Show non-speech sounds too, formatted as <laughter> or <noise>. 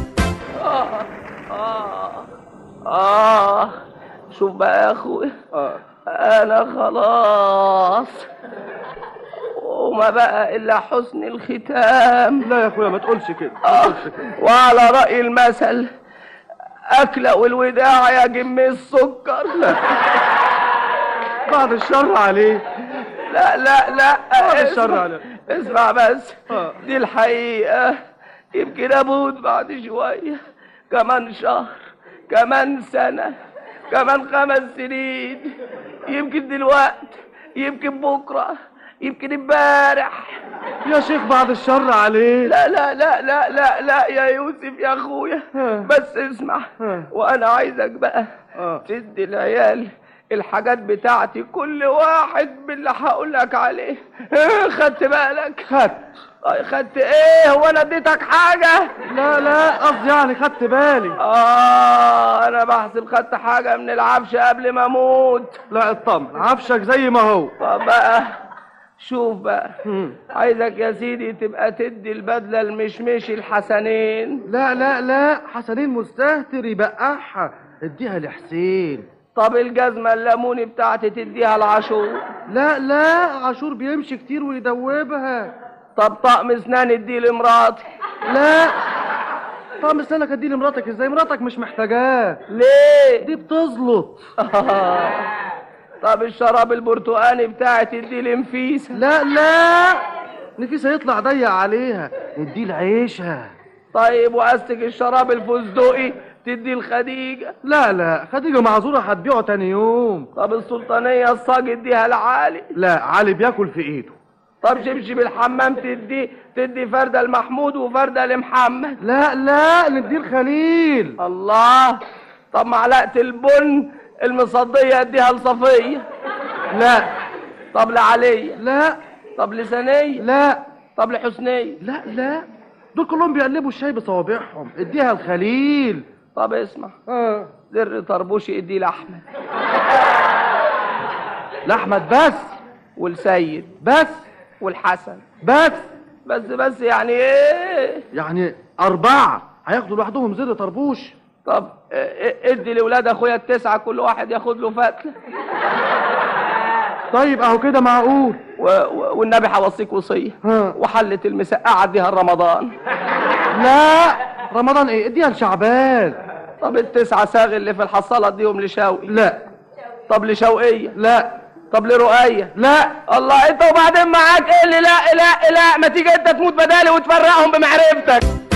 آه آه شوف بقى يا أخوي اه أنا خلاص وما بقى إلا حسن الختام لا يا اخويا ما تقولش كده ما آه تقولش كده وعلى رأي المثل أكلة والوداع يا جم السكر بعد الشر عليه لا لا لا بعد الشر اسمع- عليك. اسمع بس آه. دي الحقيقة يمكن أموت بعد شوية كمان شهر كمان سنة كمان خمس سنين يمكن دلوقتي يمكن بكرة يمكن امبارح يا شيخ بعد الشر عليه لا لا لا لا لا لا يا يوسف يا اخويا آه. بس اسمع آه. وانا عايزك بقى آه. تدي العيال الحاجات بتاعتي كل واحد باللي هقول لك عليه <laughs> خدت بالك خدت آه، خدت ايه هو انا اديتك حاجه لا لا قصدي يعني خدت بالي اه انا بحسب خدت حاجه من العفش قبل ما اموت لا اطمن عفشك زي ما هو طب بقى شوف بقى مم. عايزك يا سيدي تبقى تدي البدله المشمشي الحسنين لا لا لا حسنين مستهتر يبقعها اديها لحسين طب الجزمة الليموني بتاعتي تديها العاشور لا لا عاشور بيمشي كتير ويدوبها طب طقم اسنان اديه لمراتي لا طعم اسنانك اديه لمراتك ازاي مراتك مش محتاجاه ليه؟ دي بتزلط طب الشراب البرتقاني بتاعي تديه لنفيسة لا لا نفيسة يطلع ضيق عليها اديه لعيشها طيب وأستك الشراب الفستقي تديه لخديجة لا لا خديجة معذورة هتبيعه تاني يوم طب السلطانية الصاج اديها لعالي لا علي بياكل في ايده طب شبشب الحمام تديه تدي فردة لمحمود وفردة لمحمد لا لا نديه لخليل الله طب معلقة البن المصدية اديها لصفية لا طب لعلية لا طب لسنية لا طب لحسنية لا لا دول كلهم بيقلبوا الشاي بصوابعهم اديها لخليل طب اسمع اه زر طربوشي اديه لاحمد لاحمد بس والسيد بس والحسن بس بس بس يعني ايه يعني أربعة هياخدوا لوحدهم زر طربوش طب إيه- ادي لاولاد اخويا التسعه كل واحد ياخد له فتله طيب أهو كده معقول و... و... والنبي هوصيك وصيه ها. وحله المسقعه اديها لرمضان لا رمضان إيه اديها لشعبان طب التسعه ساغ اللي في الحصاله اديهم لشوقي لا طب لشوقيه لا طب لرؤيه لا الله انت وبعدين معاك ايه اللي لا لا لا ما تيجي انت تموت بدالي وتفرقهم بمعرفتك